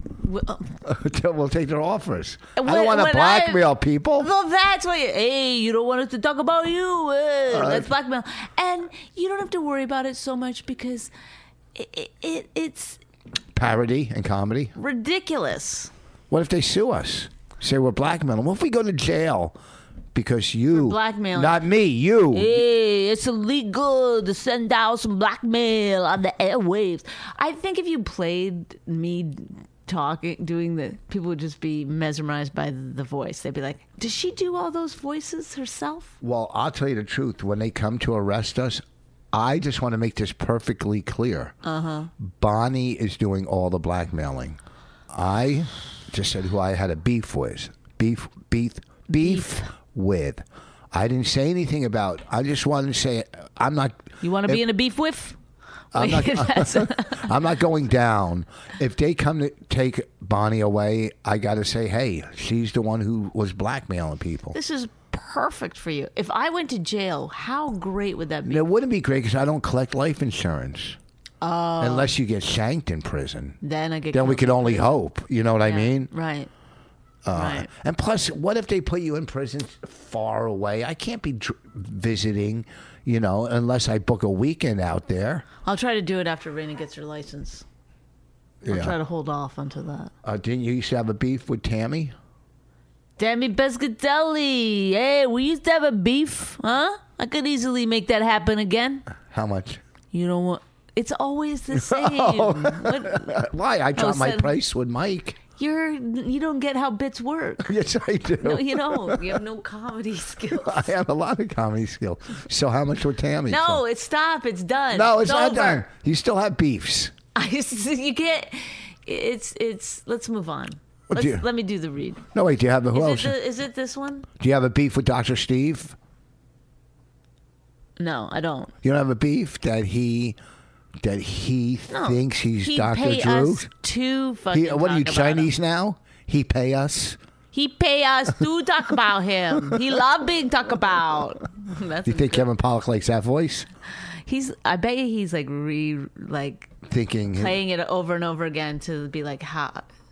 Well, we'll take their offers. I When- don't want when I- to blackmail people. well, that's why. Hey, you don't want us to talk about you. Uh, that's blackmail, and you don't have to worry about it so much because it, it it's Parody and comedy. ridiculous. What if they sue us? Say we're blackmailing. What if we go to jail because you blackmailing. Not me. You. Hey, it's illegal to send out some blackmail on the airwaves. I think if you played me talking, doing the, people would just be mesmerized by the voice. They'd be like, "Does she do all those voices herself?" Well, I'll tell you the truth. When they come to arrest us, I just want to make this perfectly clear. Uh-huh. Bonnie is doing all the blackmailing. I just said who I had a beef with. Beef, beef, beef, with. I didn't say anything about. I just wanted to say I'm not. You want to be in a beef whiff? I'm not- I'm not going down. If they come to take Bonnie away, I got to say, hey, she's the one who was blackmailing people. this is perfect for you. If I went to jail, how great would that be? And It wouldn't be great because I don't collect life insurance. Oh. Unless you get shanked in prison. Then I get Then we killed. could Uh, only hope. You know what I mean? right. right. And plus, what if they put you in prison far away? I can't be dr- visiting, you know, unless I book a weekend out there. I'll try to do it after Raina gets her license. I'll try to hold off until that. Uh, didn't you used to have a beef with Tammy? Demi Biscatelli. Hey, we used to have a beef, huh? I could easily make that happen again. How much? You know what? It's always the same. Oh. What- Uh, Why? I dropped my Oh, said- price with Mike. You're you don't get how bits work. Yes, I do. You know, you have no comedy skills. I have a lot of comedy skills. So how much with Tammy? No, it's stop. It's done. no, it's not over. done. You still have beefs. I just, you can't. It's it's. Let's move on. What Let's, do you- let me do the read. No, wait. Do you have a who Is else? it, the, is it this one? Do you have a beef with Dr. Steve? No, I don't. You don't have a beef that he that he No. thinks he's he Dr. pay Drew? us two fucking. He, what are you talk about him. Chinese now? He pay us? He pay us to talk about him. He love being talked about. That's You think Kevin Pollock likes that voice? he's? I bet you he's like re like Thinking playing it over and over again to be like how.